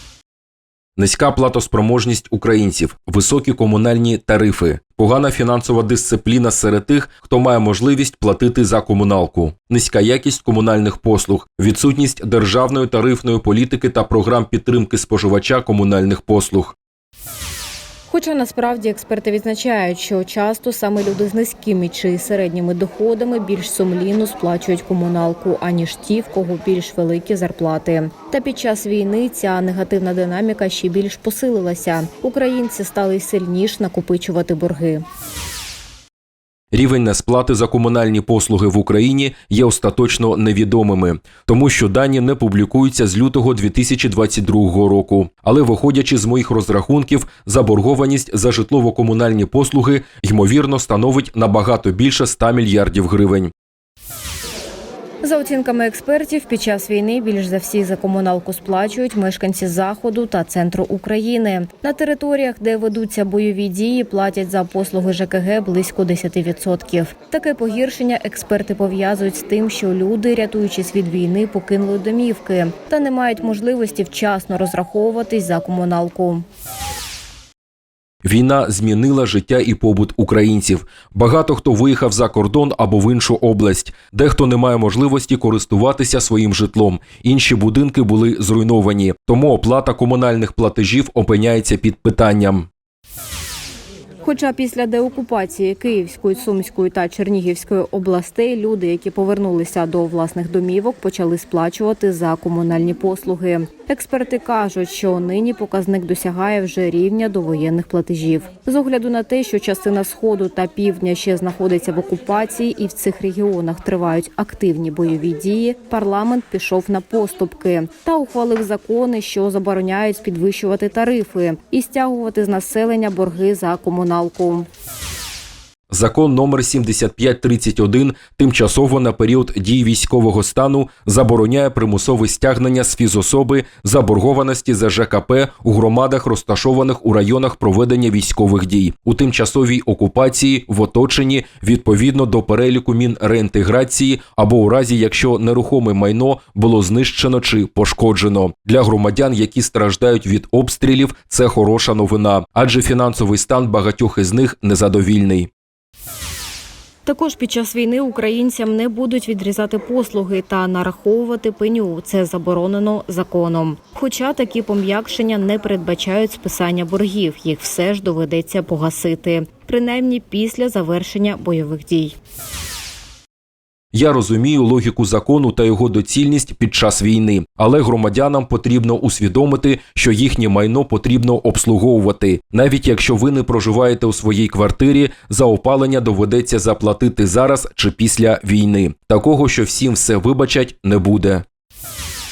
Низька платоспроможність українців, високі комунальні тарифи, погана фінансова дисципліна серед тих, хто має можливість платити за комуналку, низька якість комунальних послуг, відсутність державної тарифної політики та програм підтримки споживача комунальних послуг. Хоча насправді експерти відзначають, що часто саме люди з низькими чи середніми доходами більш сумлінно сплачують комуналку, аніж ті, в кого більш великі зарплати. Та під час війни ця негативна динаміка ще більш посилилася. Українці стали сильніш накопичувати борги. Рівень несплати за комунальні послуги в Україні є остаточно невідомими, тому що дані не публікуються з лютого 2022 року. Але виходячи з моїх розрахунків, заборгованість за житлово-комунальні послуги ймовірно становить набагато більше 100 мільярдів гривень. За оцінками експертів, під час війни більш за всі за комуналку сплачують мешканці заходу та центру України. На територіях, де ведуться бойові дії, платять за послуги ЖКГ близько 10%. Таке погіршення експерти пов'язують з тим, що люди, рятуючись від війни, покинули домівки та не мають можливості вчасно розраховуватись за комуналку. Війна змінила життя і побут українців. Багато хто виїхав за кордон або в іншу область. Дехто не має можливості користуватися своїм житлом. Інші будинки були зруйновані. Тому оплата комунальних платежів опиняється під питанням. Хоча після деокупації Київської, Сумської та Чернігівської областей люди, які повернулися до власних домівок, почали сплачувати за комунальні послуги. Експерти кажуть, що нині показник досягає вже рівня довоєнних платежів. З огляду на те, що частина сходу та півдня ще знаходиться в окупації, і в цих регіонах тривають активні бойові дії. Парламент пішов на поступки та ухвалив закони, що забороняють підвищувати тарифи і стягувати з населення борги за комуналку. Закон номер 7531 тимчасово на період дії військового стану забороняє примусове стягнення з фізособи заборгованості за ЖКП у громадах, розташованих у районах проведення військових дій у тимчасовій окупації в оточенні відповідно до переліку мін реінтеграції або у разі, якщо нерухоме майно було знищено чи пошкоджено для громадян, які страждають від обстрілів. Це хороша новина, адже фінансовий стан багатьох із них незадовільний. Також під час війни українцям не будуть відрізати послуги та нараховувати пеню. Це заборонено законом. Хоча такі пом'якшення не передбачають списання боргів, їх все ж доведеться погасити, принаймні після завершення бойових дій. Я розумію логіку закону та його доцільність під час війни, але громадянам потрібно усвідомити, що їхнє майно потрібно обслуговувати. Навіть якщо ви не проживаєте у своїй квартирі, за опалення доведеться заплатити зараз чи після війни. Такого, що всім все вибачать, не буде.